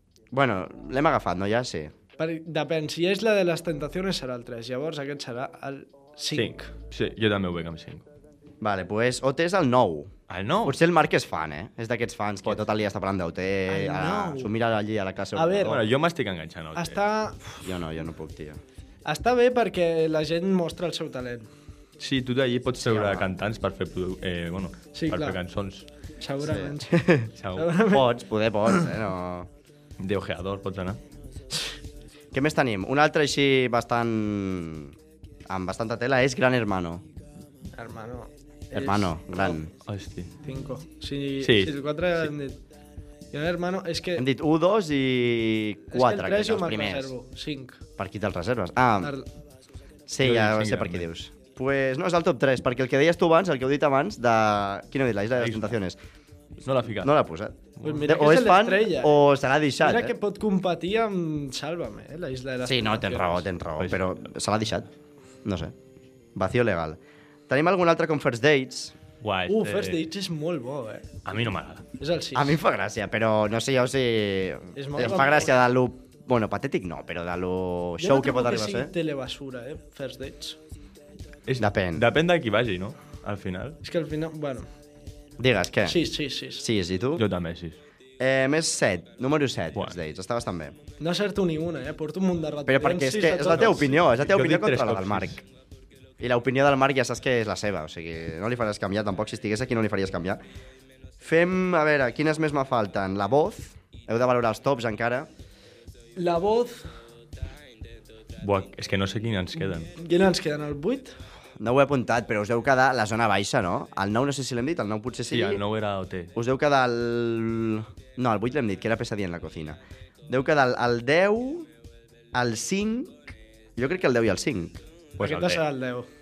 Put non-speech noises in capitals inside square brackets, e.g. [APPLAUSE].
Bueno, l'hem agafat, no? Ja sí. Per, depèn, si és la de les tentacions serà el 3, llavors aquest serà el 5. Sí, jo també ho veig amb 5. Vale, pues, OT és el 9. El 9? Potser el Marc és fan, eh? És d'aquests fans que tot el dia està parlant d'OT, El a- nou. s'ho mira allí a la classe. A veure. Bueno, jo m'estic enganxant al Està, Jo no, jo no puc, [LAUGHS] tio. està bé perquè la gent mostra el seu talent, Ted. Sí, tu d'allí pots treure home. cantants per fer, produ- eh, bueno, Sí, per clar. fer cançons. segurament. Sí. Sí. Segur. [LAUGHS] Pots, poder pots, eh? No... De ojeador pots anar. Què més tenim? Un altre així bastant... amb bastanta tela és Gran Hermano. Hermano. Hermano, gran. Hosti. 5. Si, Sí. sí. si el 4 sí. hem dit... I un hermano, és que... Hem dit 1, 2 i 4, que és que el 3 jo són els me'l primers. reservo, 5. Per qui te'ls reserves? Ah, El... sí, Jo ja dic cinc sé per qui també. dius. Pues no, és el top 3, perquè el que deies tu abans, el que heu dit abans, de... Quina heu dit? La Isla de les Tentaciones. No l'ha ficat. No l'ha posat. Pues mira De- que o és és fan l'estrella, eh? o se l'ha deixat. Mira eh? que pot competir amb Sálvame, eh? la isla de les Sí, no, tens raó, tens raó, però se l'ha deixat. No sé. Vacío legal. Tenim algun altre com First Dates? Guai. Uh, eh, First Dates és molt bo, eh? A mi no m'agrada. És el 6. A mi em fa gràcia, però no sé jo si... És molt Em fa amor. gràcia de lo... Bueno, patètic no, però de lo show que pot arribar a ser. Jo no trobo que sigui telebasura, eh? First Dates. És, Depèn. Depèn de qui vagi, no? Al final. És que al final, bueno... Digues, què? Sí, sí, sí. sí. Sí, i tu? Jo també, sí. Eh, més 7, número 7, Buah. First Dates, està bastant bé. No acerto ni una, eh? Porto un munt de ratolins. Però perquè és sis que de és la teva totes. opinió, és la teva Jo opinió dic tres contra la del cops Marc. I l'opinió del Marc ja saps que és la seva, o sigui, no li faràs canviar tampoc, si estigués aquí no li faries canviar. Fem, a veure, quines més me falten? La voz, heu de valorar els tops encara. La voz... Buah, és que no sé quins ens queden. Quina ens queden? El 8? No ho he apuntat, però us deu quedar a la zona baixa, no? El 9 no sé si l'hem dit, el 9 potser sí. Sí, el 9 era OT. Us deu quedar el... No, el 8 l'hem dit, que era pesadilla en la cocina. Deu quedar el, el 10, el 5... Jo crec que el 10 i el 5. Pues el Aquest serà 10. el 10.